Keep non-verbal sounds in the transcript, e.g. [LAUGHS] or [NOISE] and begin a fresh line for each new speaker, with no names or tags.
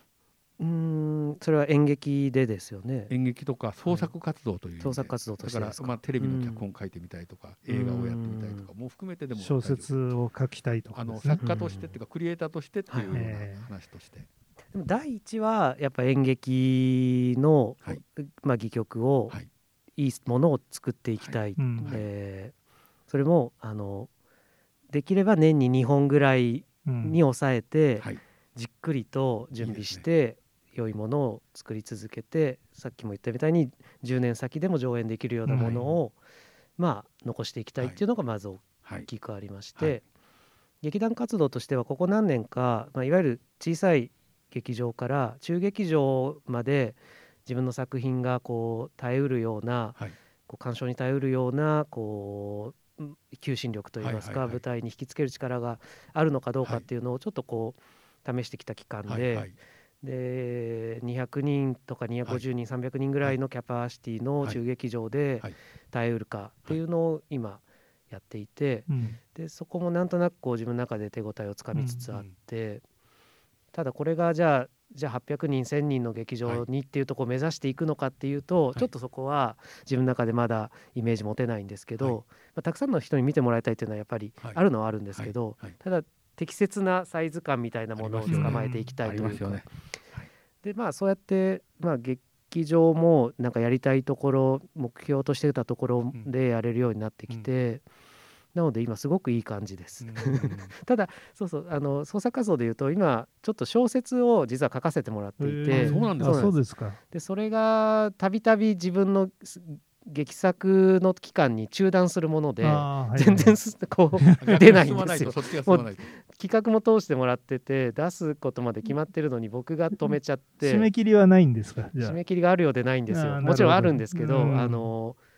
うーんそれは演劇でですよね。
演劇とか創作活動という意味で、
創作活動として
だ
で
か
す
ら、
か。
まあ、テレビの脚本書いてみたいとか、
うん
映画をやってみたいとかも含めてでも
小
大丈
説を書きたいと
夫あ
かで
の
すね。
作家としてっていうかクリエイターとしてっていうよう
はい
な話として、
でも第一はやっぱ演劇の、
はい
まあ戯曲を、
はいい、
いものを作っていきたい。
うん
はい
えーそれもあのできれば年に2本ぐらい
うん
に抑えて、
はい
じっくりと準備して良いものを作り続けてさっきも言ったみたいに10年先でも上演できるようなものを、まあ残していきたいっていうのがまず大
はい
きくありまし
はい
て劇団活動としてはここ何年か、まあ、いわゆる小さい劇場から中劇場まで自分の作品がこう耐えうるような
はい
こう鑑賞に耐えうるようなこううん求心力といいま
はい
すか、
はいはい
舞台に引きつける力があるのかどうか
はい
っていうのをちょっとこう試してきた期間で,、
はいはい
で200人とか250人、300人ぐらいのキャパシティの
はい
中劇場で
はい
耐えうるかっていうのを今やっていて、
うん
でそこもなんとなくこう自分の中で手応えをつかみつつあって、ただこれがじゃあじゃあ800人1,000人の劇場にっていうとこを目指していくのかっていうと、
い
ちょっとそこは自分の中でまだイメージ持てないんですけど、
はい
まあ、たくさんの人に見てもらいたいっていうのはやっぱり
はい
あるのはあるんですけど、
はい
ただ適切なサイズ感みたいなもの
あ
を捕
りますよね
まえていきたい
あ
と
り
いう
ます
か
よね
でまあそうやって、まあ、劇場もなんかやりたいところ目標としてたところでやれるようになってきて、なので今すごくいい感じです。ただそうそうあの創作活動でいうと今ちょっと小説を実は書かせてもらってい
へ
て
ーそうなんです
あそうですか。
でそれがたびたび自分のす劇作の期間に中断するもので
あーはい
全然すこう
逆に
[LAUGHS] 出ないんですよ
進まとそっちが進まないと
企画も通してもらってて出すことまで決まってるのに僕が止めちゃって
[LAUGHS] 締め切りはないんですか。じゃあ
締め切りがあるようでないんです
あーな
よ
るほど
もちろんあるんですけど
うん
あの